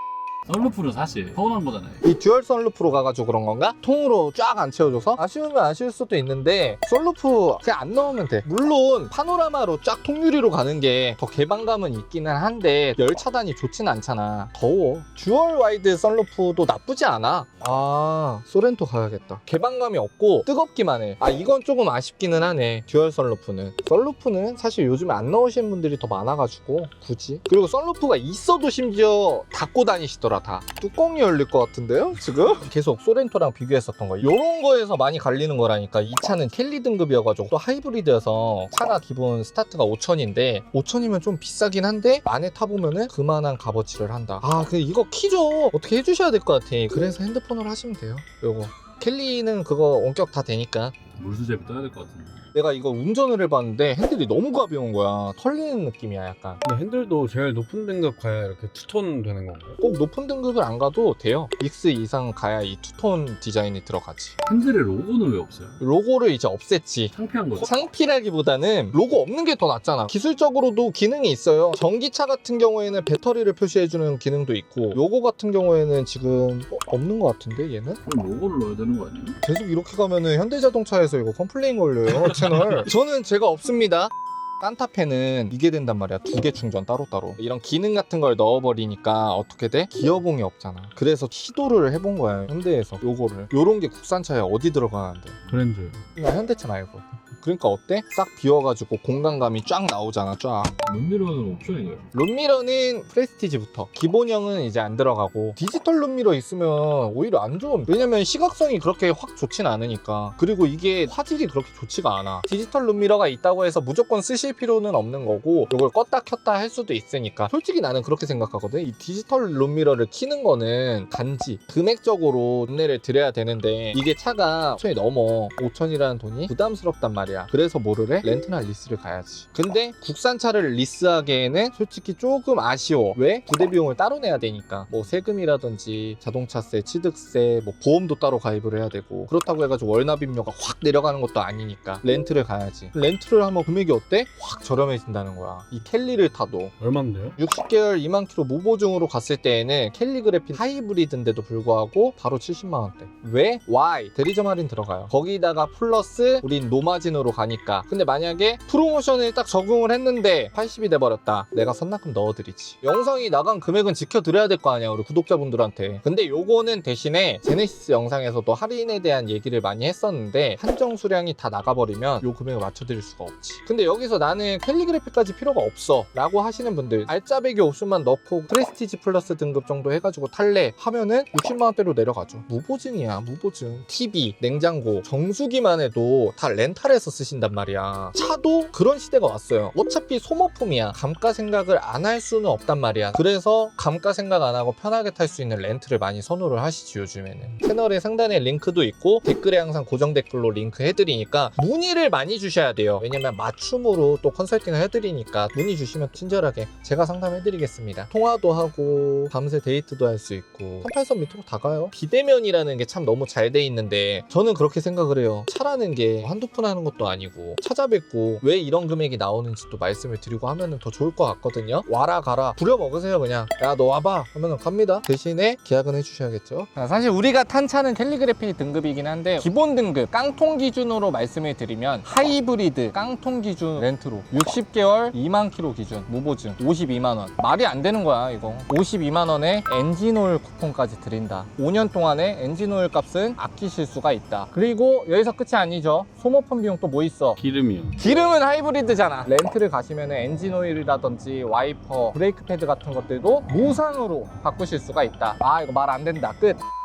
썬루프는 사실. 서운한 거잖아요. 이 듀얼 선루프로 가가지고 그런 건가? 통으로 쫙 안 채워줘서? 아쉬우면 아쉬울 수도 있는데 선루프 그냥 안 넣으면 돼. 물론 파노라마로 쫙 통유리로 가는 게 더 개방감은 있기는 한데 열 차단이 좋진 않잖아. 더워. 듀얼 와이드 선루프도 나쁘지 않아. 아 소렌토 가야겠다. 개방감이 없고 뜨겁기만 해 아 이건 조금 아쉽기는 하네 듀얼 선루프는. 선루프는 사실 요즘에 안 넣으시는 분들이 더 많아가지고 굳이. 그리고 선루프가 있어도 심지어 닫고 다니시더라 다 뚜껑이 열릴 것 같은데요 지금? 계속 소렌토랑 비교했었던 거 요런 거에서 많이 갈리는 거라니까 이 차는 켈리 등급이어가지고 또 하이브리드여서 차가 기본 스타트가 5천인데 5천이면 좀 비싸긴 한데 안에 타보면은 그만한 값어치를 한다. 아그 이거 키죠 어떻게 해주셔야 될 것 같아. 그래서 핸드폰으로 하시면 돼요. 요거. 켈리는 그거 원격 다 되니까. 물수제비 떠야 될 것 같은데. 내가 이거 운전을 해봤는데 핸들이 너무 가벼운 거야 털리는 느낌이야 약간 근데 핸들도 제일 높은 등급 가야 이렇게 투톤 되는 건가요? 꼭 높은 등급을 안 가도 돼요 익스 이상 가야 이 투톤 디자인이 들어가지 핸들에 로고는 왜 없어요? 로고를 이제 없앴지 창피한 거죠. 상피라기보다는 로고 없는 게 더 낫잖아 기술적으로도 기능이 있어요 전기차 같은 경우에는 배터리를 표시해주는 기능도 있고 요거 같은 경우에는 지금 어, 없는 것 같은데 얘는? 그럼 로고를 넣어야 되는 거 아니에요? 계속 이렇게 가면은 현대자동차에서 이거 컴플레인 걸려요 채널 저는 제가 없습니다. 산타페는 이게 된단 말이야. 두 개 충전 따로따로. 이런 기능 같은 걸 넣어버리니까 어떻게 돼? 기어봉이 없잖아. 그래서 시도를 해본 거야 현대에서. 요거를. 요런 게 국산차에 어디 들어가는데? 그랜저. 그냥 현대차 말고 그러니까 어때? 싹 비워가지고 공간감이 쫙 나오잖아 쫙. 룸미러는 옵션이에요. 룸미러는 프레스티지부터. 기본형은 이제 안 들어가고. 디지털 룸미러 있으면 오히려 안 좋은 왜냐면 시각성이 그렇게 확 좋진 않으니까. 그리고 이게 화질이 그렇게 좋지가 않아. 디지털 룸미러가 있다고 해서 무조건 쓰실 필요는 없는 거고 이걸 껐다 켰다 할 수도 있으니까. 솔직히 나는 그렇게 생각하거든. 이 디지털 룸미러를 키는 거는 단지 금액적으로 돈내를 드려야 되는데 이게 차가 5천이 넘어. 5천이라는 돈이 부담스럽단 말이야 그래서 뭐를 해? 렌트나 리스를 가야지 근데 국산차를 리스하기에는 솔직히 조금 아쉬워 왜? 부대 비용을 따로 내야 되니까 뭐 세금이라든지 자동차세, 취득세, 뭐 보험도 따로 가입을 해야 되고 그렇다고 해가지고 월납임료가 확 내려가는 것도 아니니까 렌트를 가야지 렌트를 하면 금액이 어때? 확 저렴해진다는 거야 이 켈리를 타도 얼만데요? 60개월 2만 킬로 무보증으로 갔을 때에는 켈리 그래핀 하이브리드인데도 불구하고 바로 70만 원대. 왜? Why? 대리점 할인 들어가요. 거기다가 플러스 우린 노마진으로 가니까. 근데 만약에 프로모션을 딱 적용을 했는데 80이 돼 버렸다. 내가 선납금 넣어드리지. 영상이 나간 금액은 지켜드려야 될 거 아니야 우리 구독자분들한테. 근데 요거는 대신에 제네시스 영상에서도 할인에 대한 얘기를 많이 했었는데 한정 수량이 다 나가버리면 요 금액을 맞춰드릴 수가 없지. 근데 여기서 나는 캘리그래피까지 필요가 없어 라고 하시는 분들 알짜배기 옵션만 넣고 프레스티지 플러스 등급 정도 해가지고 탈래 하면은 60만원대로 내려가죠 무보증이야 무보증 TV, 냉장고, 정수기만 해도 다 렌탈해서 쓰신단 말이야. 차도 그런 시대가 왔어요. 어차피 소모품이야. 감가 생각을 안 할 수는 없단 말이야. 그래서 감가 생각 안 하고 편하게 탈 수 있는 렌트를 많이 선호를 하시지 요즘에는. 채널의 상단에 링크도 있고 댓글에 항상 고정 댓글로 링크 해드리니까 문의를 많이 주셔야 돼요. 왜냐면 맞춤으로 또 컨설팅을 해드리니까 문의 주시면 친절하게 제가 상담해드리겠습니다. 통화도 하고 밤새 데이트도 할 수 있고 38선 밑으로 다 가요. 비대면이라는 게 참 너무 잘 돼 있는데 저는 그렇게 생각을 해요. 차라는 게 한두 푼 하는 것도 아니고 찾아뵙고 왜 이런 금액이 나오는지 또 말씀을 드리고 하면 더 좋을 것 같거든요. 와라 가라. 부려먹으세요 그냥. 야 너 와봐. 하면 갑니다. 대신에 계약은 해주셔야겠죠. 사실 우리가 탄 차는 캘리그래피 등급이긴 한데 기본 등급 깡통 기준으로 말씀을 드리면 하이브리드 깡통 기준 렌트로 60개월 2만 킬로 기준 무보증 52만 원. 말이 안 되는 거야 이거. 52만 원에 엔진오일 쿠폰까지 드린다. 5년 동안에 엔진오일 값은 아끼실 수가 있다. 그리고 여기서 끝이 아니죠. 소모품 비용 또뭐 있어? 기름이요. 기름은 하이브리드잖아. 렌트를 가시면 엔진 오일이라든지 와이퍼, 브레이크 패드 같은 것들도 무상으로 바꾸실 수가 있다. 아, 이거 말 안 된다. 끝.